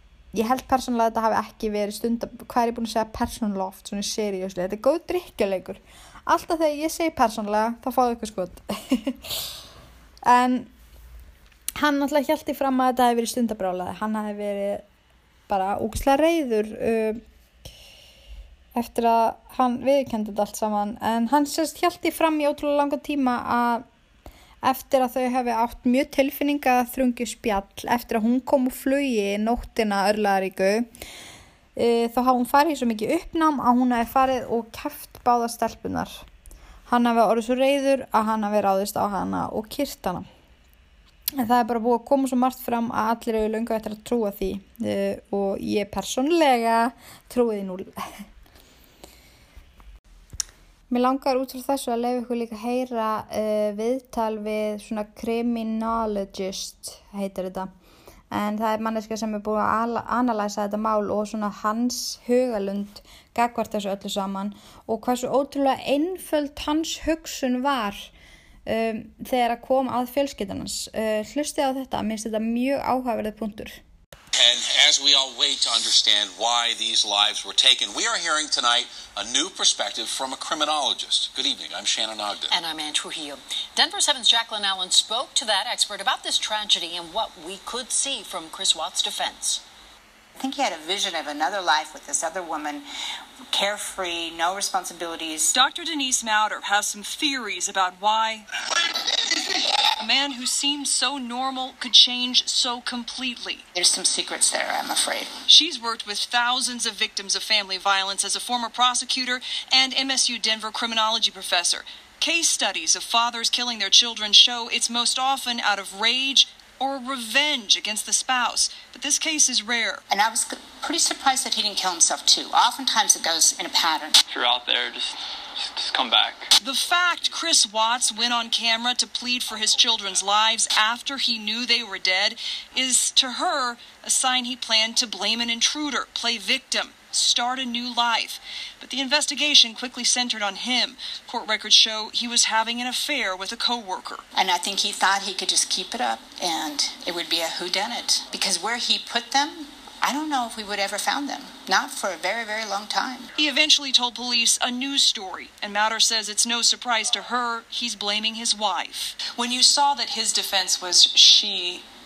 ég held persónulega að þetta hafi ekki verið stund að, hvað er ég búin að segja persónulega oft, svona serióslega, þetta er góð drikkjuleikur. Alltaf þegar ég segi persónulega, þá fáðu ykkur skot. en hann alltaf hjælti fram að þetta hefði verið stundabrálaði hann hefði verið bara úkslega reyður uh, eftir að hann viðkendið allt saman en hann sérst hjælti fram í ótrúlega langa tíma að eftir að þau hefði átt mjög tilfinninga þrungi spjall eftir að hún kom úr flugi nóttina örlaðaríku e, þá hafði hún farið svo mikið uppnám að hún hefði farið og kæft báða stelpunar. Hann hefði orðið svo reyður að hann hefði ráðist á hana og kyrt hana. En það er bara búið að koma svo margt fram að allir eru lunga eftir að trúa því e, og ég personlega trúi því núl. Mér langar út frá þessu að leiða ykkur líka að heyra uh, viðtal við svona criminologist, heitir þetta. En það er manneska sem er búin að analæsa þetta mál og svona hans hugalund gagvart þessu öllu saman og hversu ótrúlega einföld hans hugsun var um, þegar að koma að fjölskytunans. Uh, hlustið á þetta, minnst þetta mjög áhugaverðið punktur. And as we all wait to understand why these lives were taken, we are hearing tonight a new perspective from a criminologist. Good evening. I'm Shannon Ogden. And I'm Ann Trujillo. Denver 7's Jacqueline Allen spoke to that expert about this tragedy and what we could see from Chris Watt's defense. I think he had a vision of another life with this other woman, carefree, no responsibilities. Dr. Denise Mauder has some theories about why a man who seems so normal could change so completely. There's some secrets there, I'm afraid. She's worked with thousands of victims of family violence as a former prosecutor and MSU Denver criminology professor. Case studies of fathers killing their children show it's most often out of rage or revenge against the spouse. But this case is rare. And I was pretty surprised that he didn't kill himself too. Oftentimes it goes in a pattern. If you're out there, just just come back. The fact Chris Watts went on camera to plead for his children's lives after he knew they were dead is, to her, a sign he planned to blame an intruder, play victim, start a new life. But the investigation quickly centered on him. Court records show he was having an affair with a coworker. And I think he thought he could just keep it up and it would be a whodunit. Because where he put them, I don't know if we would ever found them. Not for a very, very long time. He eventually told police a news story, and Matter says it's no surprise to her he's blaming his wife. When you saw that his defense was she